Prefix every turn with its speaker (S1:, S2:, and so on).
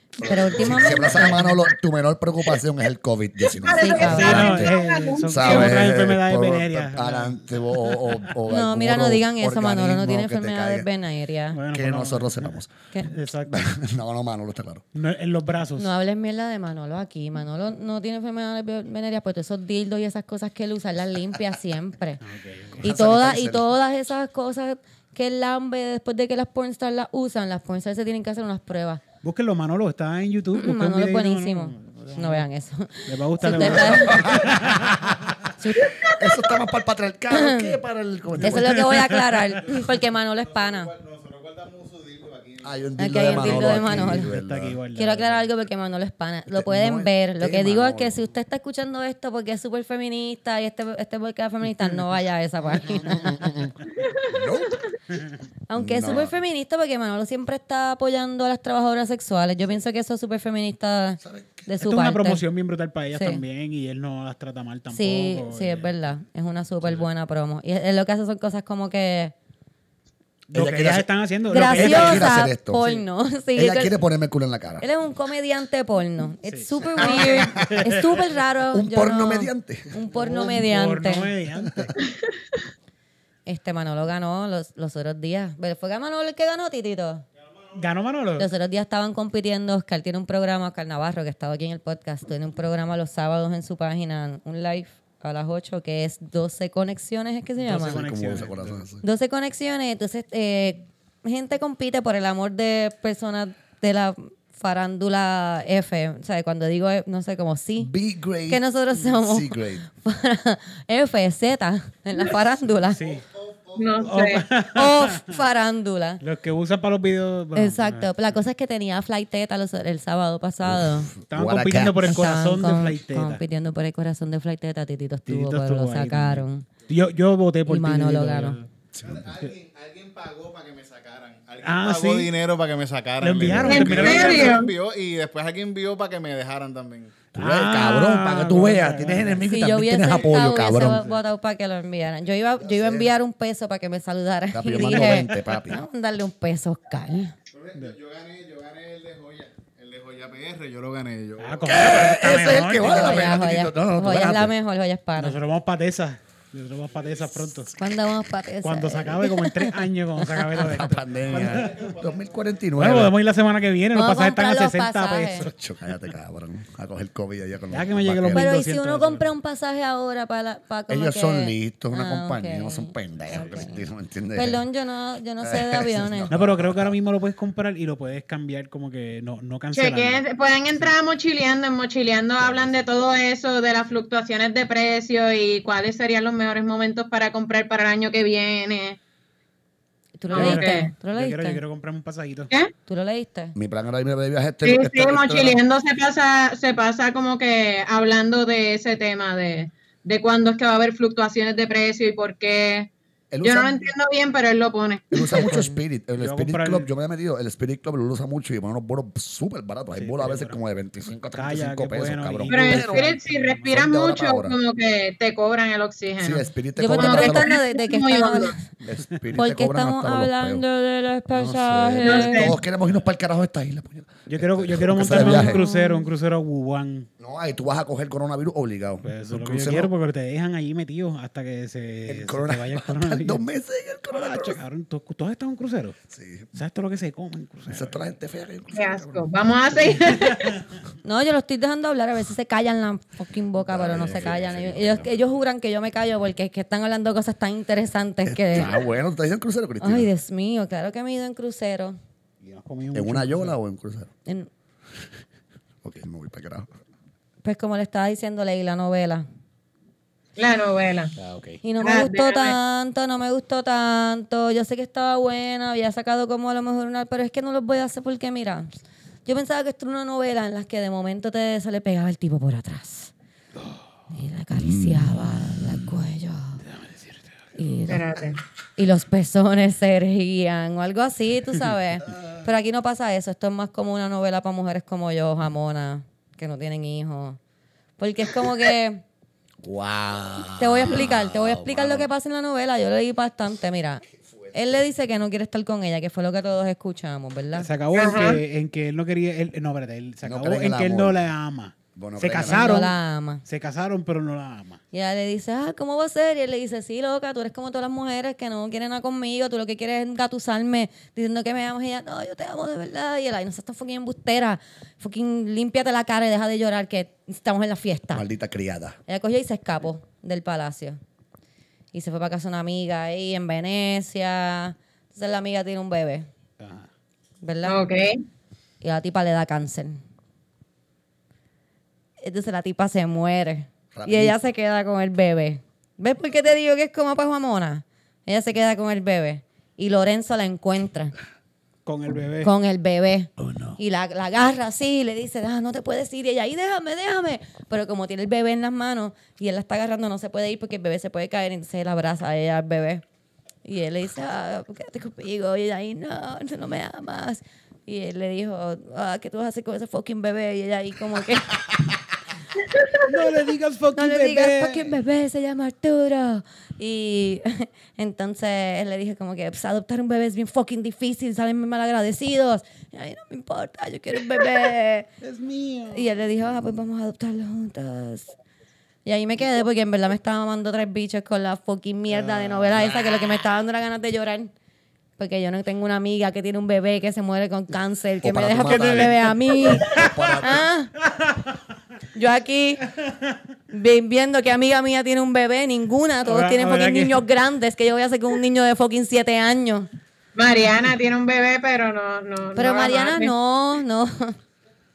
S1: Pero
S2: Si, si
S1: últimamente.
S2: abrazas a Manolo, tu menor preocupación es el COVID-19.
S1: Sí,
S3: Sí,
S1: cabrón.
S3: no,
S4: Sí,
S3: eh, son
S2: ¿Sabes?
S3: enfermedades venéreas.
S2: adelante, o, o- o
S1: No, mira, no digan eso, Manolo. No tiene enfermedades venéreas.
S3: Bueno,
S2: Que
S3: no,
S2: nosotros sepamos.
S1: ¿Qué?
S3: Exacto.
S2: No, no, Manolo, está claro.
S3: No, en los brazos.
S1: No hables mierda de Manolo aquí. Manolo no tiene enfermedades ve- venéreas, pues todos esos dildos y esas cosas que él usa, él las limpia siempre. Y
S2: Con
S1: todas, y todas esas cosas que él lambe después de que las pornstars las usan, las pornstars se tienen que hacer unas pruebas.
S3: Búsquenlo, Manolo. Está en YouTube.
S1: Manolo es buenísimo. No vean eso.
S3: Les va a gustar.
S1: usted
S3: les va a gustar.
S1: está- si usted-
S2: Eso está más para el patriarcado que para el.
S1: Eso es lo que voy a aclarar, porque Manolo es pana.
S2: Hay un
S1: Aquí hay
S2: de
S1: un
S2: Manolo.
S1: dildo de Manolo.
S2: ¿verdad?
S3: Está aquí guardado.
S1: Quiero aclarar algo porque Manolo es pana. Lo
S2: Este,
S1: pueden
S2: no es
S1: ver. Lo que digo es que
S2: Manolo.
S1: si usted está escuchando esto porque es súper feminista y este, este podcast es feminista, no vaya a esa página. Aunque es
S2: No.
S1: súper feminista porque Manolo siempre está apoyando a las trabajadoras sexuales. Yo pienso que eso es súper feminista de su
S3: Esto es
S1: parte.
S3: una promoción bien brutal para ellas
S1: Sí.
S3: también y él no las trata mal tampoco.
S1: Sí, sí, es verdad. Es una súper buena promo. Y es- es lo que hace son cosas como que
S3: Lo
S2: Ella
S3: que ellas
S2: hacer-
S3: están haciendo.
S2: ella
S1: graciosa
S2: esto.
S1: porno. Sí,
S2: Ella
S1: que-
S2: quiere ponerme el culo en la cara.
S1: Él es un comediante porno. Es súper weird. es súper raro.
S2: Un
S1: Yo
S2: porno
S1: no-
S2: mediante.
S1: Un porno
S3: Un
S1: mediante.
S3: porno mediante.
S1: Este Manolo ganó los, los otros días. ¿Pero ¿Fue Manolo el que ganó, Titito?
S3: ¿Ganó Manolo?
S1: Los otros días estaban compitiendo. Oscar tiene un programa, Oscar Navarro, que estaba aquí en el podcast, tiene un programa los sábados en su página, un live a las 8, que es 12 conexiones, ¿es que se
S3: 12
S1: llama?
S2: Sí, como
S3: conexiones.
S2: ese corazón así.
S1: 12 conexiones. Entonces, eh, gente compite por el amor de personas de la farándula F. O sea, cuando digo, eh, no sé, como sí.
S2: B grade.
S1: Que nosotros somos
S2: C grade.
S1: F, Z en la farándula.
S3: Sí.
S4: No sé.
S1: O farándula.
S3: Los que usan para los videos. bueno,
S1: Exacto. La cosa es que tenía Flight Teta los- el sábado pasado.
S3: Estaban
S2: What a
S3: compitiendo
S2: cat.
S3: por el
S1: Estaban
S3: corazón de
S1: con-
S3: Flight Teta.
S1: Compitiendo por el corazón de Flight Teta. Titito estuvo,
S3: Titito
S1: pero
S3: estuvo
S1: lo
S3: ahí
S1: sacaron.
S3: Yo, yo voté por
S1: Y Manolo ganó.
S5: Alguien, alguien pagó para que me sacaran. Alguien
S3: Ah,
S5: pagó
S3: sí.
S5: dinero para que me sacaran.
S3: Lo enviaron,
S5: lo envió y después alguien envió para que me dejaran también.
S2: Tú ves,
S3: Ah,
S2: cabrón, para que tú veas,
S3: bueno.
S2: tienes enemigos y
S1: Si yo
S2: también
S1: hubiese
S2: tienes apoyo, cabrón.
S1: votado para que lo enviaran. Yo iba, yo iba a enviar un peso para que me saludaran.
S2: Papi,
S1: y dije,
S2: 20, papi.
S1: vamos a darle un peso, Oscar.
S5: Yo, yo gané, yo gané el de Joya. El de Joya PR, yo lo gané yo.
S3: Ah, está
S2: Ese es el que vale la
S1: Joya,
S2: pena. No, no,
S1: Joya es la mejor, joya es para.
S3: Nosotros vamos para Tesa. Nosotros vamos para Tesa pronto.
S1: ¿Cuándo vamos para eso?
S3: Cuando se acabe, como en tres años, cuando se acabe
S2: La pandemia. 2049.
S3: Bueno, podemos ir la semana que viene. Los pasajes están a
S1: comprar los
S3: 60
S1: pasajes.
S3: pesos.
S2: Cállate, cabrón. A coger COVID allá con
S3: Ya
S2: los
S3: que me lleguen los.
S1: Pero ¿y si
S3: 1200
S1: uno compra un pasaje ahora para, la- para como
S2: Ellos
S1: que-
S2: son listos, una
S1: Ah,
S2: compañía,
S1: ok.
S2: no son pendejos.
S1: Ok.
S2: Cristina, ¿Me entiendes?
S1: Perdón, yo no, yo no sé de aviones.
S3: No, pero creo que ahora mismo lo puedes comprar y lo puedes cambiar como que no, no cancelar.
S4: Chequen, pueden entrar a Mochileando. En Mochileando hablan de todo eso, de las fluctuaciones de precio y cuáles serían los mejores momentos para comprar para el año que viene.
S1: ¿Tú lo leíste? ¿Tú lo
S3: Yo quiero, yo
S1: leíste?
S3: quiero comprarme un pasajito.
S4: ¿Qué?
S1: ¿Tú lo leíste?
S2: Mi plan era irme de viaje este.
S4: Sí,
S2: este-
S4: sí,
S2: este-
S4: Mochileando se pasa, se pasa como que hablando de ese tema de, de cuándo es que va a haber fluctuaciones de precio y por qué.
S2: Él
S4: Yo
S2: usa-
S4: no lo entiendo bien, pero él lo pone.
S2: Él usa mucho Spirit. El
S3: Yo
S2: Spirit Club,
S3: el-
S2: yo me he metido. El Spirit Club lo usa mucho y pone unos bolos súper baratos. Hay
S3: Sí,
S2: bolos a
S3: pero-
S2: veces como de 25 a
S3: Calla,
S2: 35
S3: qué
S2: pesos,
S3: bueno,
S2: cabrón.
S4: Pero en
S2: Pero
S4: Spirit, si respiras mucho, como que te cobran el oxígeno.
S2: Sí, Spirit te
S1: Yo me
S2: cobran
S1: estoy
S2: hasta los-
S1: preguntando de, de qué estamos ¿Por qué
S2: cobran
S1: estamos hablando de los
S2: No sé.
S1: pasajes?
S4: No sé.
S2: Todos queremos irnos para el carajo de esta isla. puñeta.
S3: Yo quiero, yo quiero montarme en un crucero, un crucero a Wuhan.
S2: No, ahí tú vas a coger coronavirus obligado.
S3: Pues eso es
S2: Un
S3: lo que yo
S2: crucero-
S3: quiero porque te dejan allí metido hasta que se,
S2: el
S3: se
S2: corona-
S3: te vaya el
S2: Dos
S3: coronavirus.
S2: meses en el
S3: Ah,
S2: coronavirus.
S3: cabrón, ¿tú, tú has estado en un crucero?
S2: Sí.
S3: ¿Sabes todo lo que se come en
S2: Esa
S3: crucero?
S2: es toda la gente fea que hay en el
S4: Qué
S2: crucero,
S4: asco. Vamos a seguir.
S1: No, yo lo estoy dejando hablar, a veces se callan la fucking boca, pero no se callan. Ellos, ellos juran que yo me callo porque es que están hablando cosas tan interesantes que...
S2: Ah, bueno, ¿tú estás en el crucero, Cristina?
S1: Ay, Dios mío, claro que me he ido en crucero.
S3: Y has comido
S2: ¿En
S3: mucho
S2: una yola o en crucero?
S1: En-
S2: Ok, me voy para carajo.
S1: pues como le estaba diciendo, leí la novela.
S4: La novela.
S3: Ah, ok.
S1: Y no me
S4: Ah,
S1: gustó
S4: déjame.
S1: tanto, no me gustó tanto. Yo sé que estaba buena, había sacado como a lo mejor una, pero es que no los voy a hacer porque, mira, yo pensaba que esto era una novela en la que de momento te, se le pegaba el tipo por atrás. Y le acariciaba el cuello. Y,
S4: Espérate.
S1: y los pezones se erguían o algo así, tú sabes. Pero aquí no pasa eso. Esto es más como una novela para mujeres como yo, jamona, que no tienen hijos. Porque es como que...
S2: ¡Wow!
S1: Te voy a explicar, te voy a explicar lo que pasa en la novela. Yo leí bastante, mira. Él le dice que no quiere estar con ella, que fue lo que todos escuchamos, ¿verdad?
S3: Se acabó en que, en que él no quería. Él, no, espérate, él se acabó
S2: en
S3: que él no la ama.
S2: Bueno,
S3: se casaron.
S1: No la ama.
S3: Se casaron, pero no la ama.
S1: Y ella le dice, ah, ¿cómo va a ser? Y él le dice, sí, loca, tú eres como todas las mujeres que no quieren nada conmigo, tú lo que quieres es engatusarme diciendo que me amas. Y ella, no, yo te amo de verdad. Y él, ay, no seas tan fucking embustera. Fucking límpiate la cara y deja de llorar que estamos en la fiesta.
S2: Maldita criada.
S1: Ella cogió y se escapó del palacio. Y se fue para casa de una amiga ahí en Venecia. Entonces la amiga tiene un bebé,
S3: Ajá.
S1: ¿verdad?
S4: Ok.
S1: Y a la tipa le da cáncer. Entonces la tipa se muere. Y ella se queda con el bebé. ¿Ves por qué te digo que es como para Mona? Ella se queda con el bebé. Y Lorenzo la encuentra
S3: Con el bebé.
S1: con el bebé.
S2: Oh, no.
S1: Y la, la agarra así y le dice, ah, no te puedes ir. Y ella, y déjame, déjame. Pero como tiene el bebé en las manos y él la está agarrando, no se puede ir porque el bebé se puede caer. Entonces él abraza a ella al bebé. Y él le dice, ah, quédate conmigo. Y ella, ahí, no, tú no me amas. Y él le dijo, ah, ¿qué tú vas a hacer con ese fucking bebé? Y ella ahí como que,
S3: No le digas fucking
S1: no le
S3: bebé.
S1: digas fucking bebé, se llama Arturo. Y entonces él le dije como que pues, adoptar un bebé es bien fucking difícil, salen muy mal agradecidos. Y ahí no me importa, yo quiero un bebé.
S3: Es mío.
S1: Y él le dijo, ah, pues vamos a adoptarlo juntos. Y ahí me quedé porque en verdad me estaba mamando tres bichos con la fucking mierda de novela esa que lo que me estaba dando era ganas de llorar. Porque yo no tengo una amiga que tiene un bebé que se muere con cáncer, que me deja con
S2: matarle.
S1: bebé a mí. Ah. Yo aquí vi- viendo que amiga mía tiene un bebé, ninguna. Todos
S3: Ahora-
S1: tienen
S3: ahora
S1: fucking
S3: que-
S1: niños grandes. que yo voy a hacer con un niño de fucking siete años?
S4: Mariana tiene un bebé, pero no. no
S1: Pero
S4: no
S1: Mariana no, no.